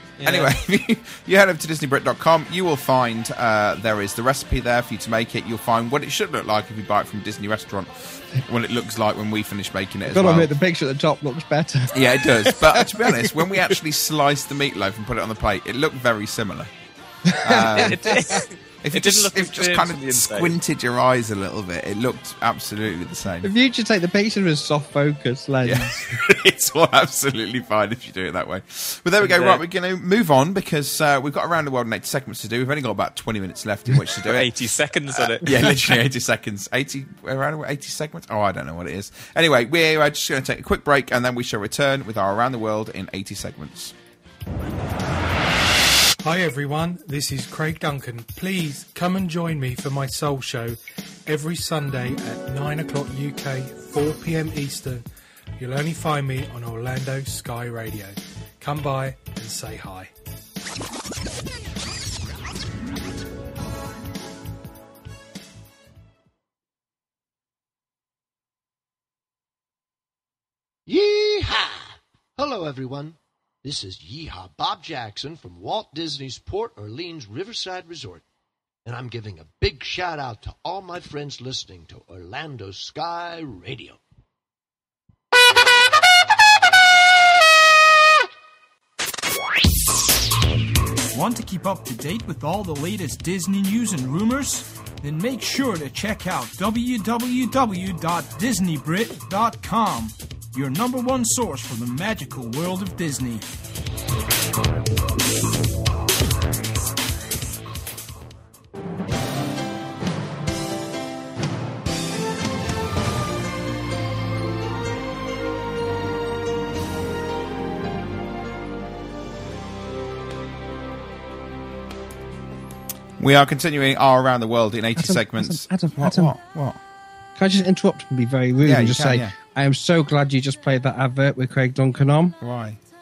Anyway, you head over to DisneyBrit.com. You will find uh, there is the recipe there for you to make it. You'll find what it should look like if you buy it from a Disney restaurant. What it looks like when we finish making it as Gotta well. admit, the picture at the top looks better. Yeah, it does. But uh, to be honest, when we actually sliced the meatloaf and put it on the plate, it looked very similar. Um, It did. If you It just, if just kind of squinted your eyes a little bit, it looked absolutely the same. If you should take the picture with soft focus lens. Yeah. it's all absolutely fine if you do it that way. But there we go. And, uh, Right, we're going to move on because uh, we've got around the world in 80 segments to do. We've only got about 20 minutes left in which to do it. 80 seconds on it. yeah, literally 80 seconds. 80, around 80 segments? Oh, I don't know what it is. Anyway, we're uh, just going to take a quick break and then we shall return with our Around the World in 80 segments. Hi everyone, this is Craig Duncan. Please come and join me for my soul show every Sunday at 9 o'clock UK, 4 pm Eastern. You'll only find me on Orlando Sky Radio. Come by and say hi. Yeehaw! Hello, everyone. This is Yeehaw Bob Jackson from Walt Disney's Port Orleans Riverside Resort. And I'm giving a big shout out to all my friends listening to Orlando Sky Radio. Want to keep up to date with all the latest Disney news and rumors? Then make sure to check out www.disneybrit.com, your number one source for the magical world of Disney. We are continuing our Around the World in 80 Adam, segments. Adam, Adam, what, Adam. what? What? Can I just interrupt and be very rude Yeah, and just can, say, yeah. I am so glad you just played that advert with Craig Duncan on. Why?